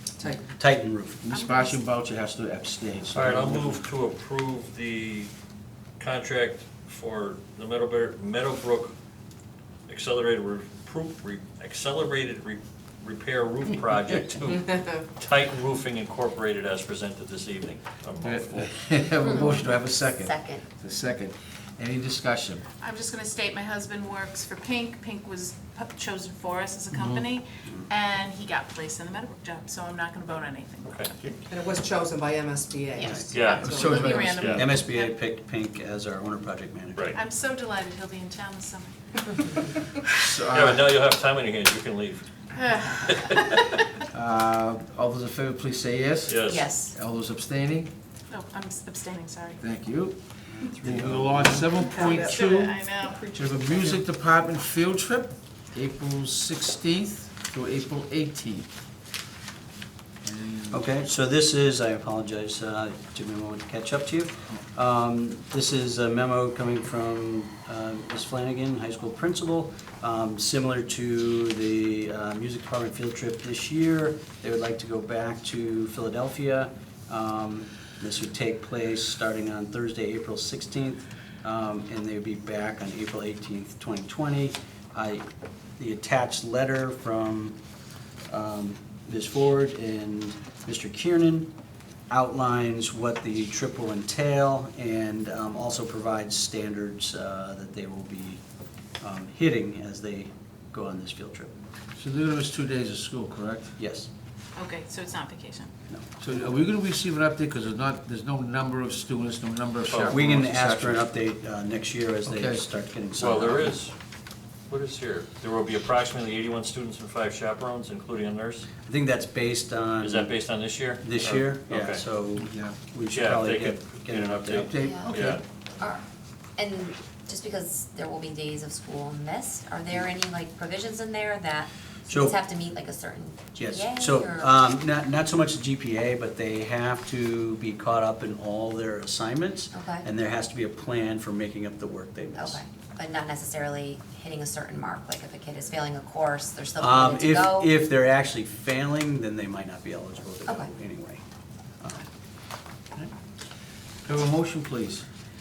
Titan. Titan Roof. Ms. Basham Boucher has to abstain. so- All right, I'll move to approve the contract for the Meadowbrook, Meadowbrook Accelerated, Re- Pro- Re- Accelerated Re- Repair Roof Project to Titan Roofing Incorporated as presented this evening. Uh, I'm All right, hopeful. Have a motion, do I have a second? Second. The second. Any discussion? I'm just gonna state, my husband works for Pink, Pink was pu- chosen for us Mm-hmm. as a company, and he got placed in the Meadowbrook job, so I'm not gonna vote on anything. Okay. And it was chosen by MSBA. Yes. Yeah. So- So is my- Be random. yeah. MSBA picked Pink as our owner project manager. Right. I'm so delighted he'll be in town this summer. So, uh, Yeah, but now you'll have time on your hands, you can leave. Oh, uh, All those in favor, please say yes. Yes. Yes. All those abstaining? Oh, I'm abstaining, sorry. Thank you. Moving along, seven point Sure, two. I know. We have a music department field trip, April sixteenth through April eighteenth. Okay, so this is, I apologize, uh, took me a moment to catch up to you. Um, This is a memo coming from uh, Ms. Flanagan, high school principal, Um, similar to the uh, music department field trip this year. They would like to go back to Philadelphia. Um, This would take place starting on Thursday, April 16th, um, and they would be back on April 18th, 2020. I, the attached letter from um, Ms. Ford and Mr. Kiernan outlines what the trip will entail and um, also provides standards uh, that they will be um, hitting as they go on this field trip. So they're gonna miss two days of school, correct? Yes, Okay, so it's not vacation. no. So are we gonna receive an update, because there's not, there's no number of students, no number of chaperones? Oh, We can et ask for an cetera. update uh, next year as they Okay. start getting Well, some. there is, what is here? There will be approximately 81 students and five chaperones, including a nurse. I think that's based on. Is that based on this year? Mm-hmm. This Or- year, yeah, Okay. so Yeah. we should Yeah, probably they get, could get an update. Update, Yeah. okay. Yeah. Are- And just because there will be days of school missed, are there any like provisions in there that students So- have to meet like a certain GPA or? Yes, so, um, not, not so much the GPA, but they have to be caught up in all their assignments. Okay. And there has to be a plan for making up the work they miss. Okay, but not necessarily hitting a certain mark, like if a kid is failing a course, they're still Um, permitted to if, go? if they're actually failing, then they might not be eligible to go Okay. anyway. Um, Have a motion, please.